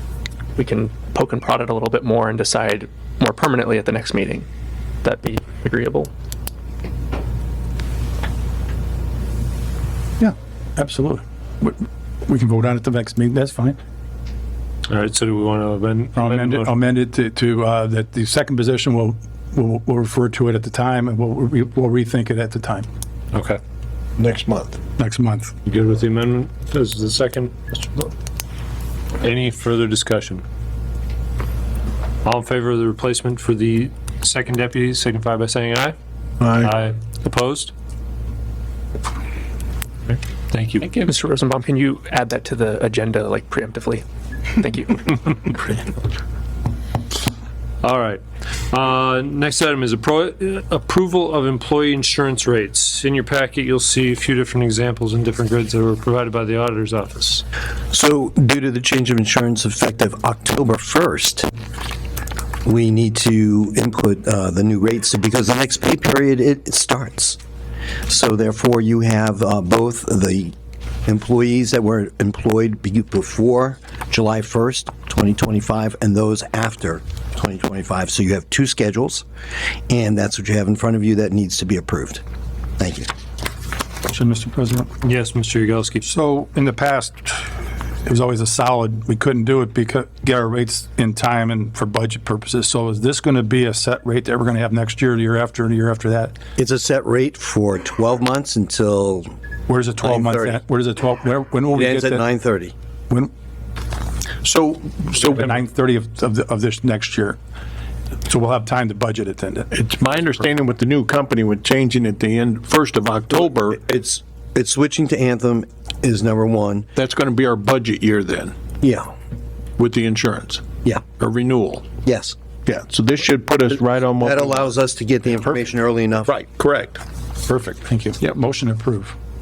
We can poke and prod it a little bit more and decide more permanently at the next meeting. That be agreeable? Yeah, absolutely. We- We can vote on it the next meeting, that's fine. All right, so do we want to amend? I'll amend it, the I'll motion? amend it to- to, uh, that the second position will, will will refer to it at the time, and we'll re- we'll rethink it at the time, Okay. next month. next month. You good with the amendment? This is the second. Mr. Blow. Any further discussion? All in favor of the replacement for the second deputy, signify by saying aye. Aye. Aye. Opposed? Okay, Thank you. Mr. Rosenbaum, can you add that to the agenda like preemptively? Thank you. All right. Uh, Next item is appro- approval of employee insurance rates. In your packet, you'll see a few different examples and different grids that were provided by the auditor's office. So due to the change of insurance effective October 1st, we need to input uh, the new rates because the next pay period, it it starts. So therefore, you have uh, both the employees that were employed be- before July 1st, 2025, and those after 2025. So you have two schedules, and that's what you have in front of you that needs to be approved. Thank you. Should, Mr. President? Yes, Mr. Yagowski. So in the past, it was always a solid, we couldn't do it because, get our rates in time and for budget purposes. So is this going to be a set rate that we're going to have next year, the year after, and the year after that? It's a set rate for 12 months until Where's the 12-month, 9:30. at? where's the 12, where- when will we It get ends at that? 9:30. When, So, so the 9:30 of- of, the- of this next year. So we'll have time to budget it then. it's my understanding with the new company, with changing at the end, 1st of October, It's, it's switching to Anthem is number one. that's going to be our budget year then, Yeah, with the insurance, yeah, or renewal. yes. Yeah, so this should put us right on what. That allows us to get the information early enough. Right, correct. Perfect, thank you. Yep. Motion approved.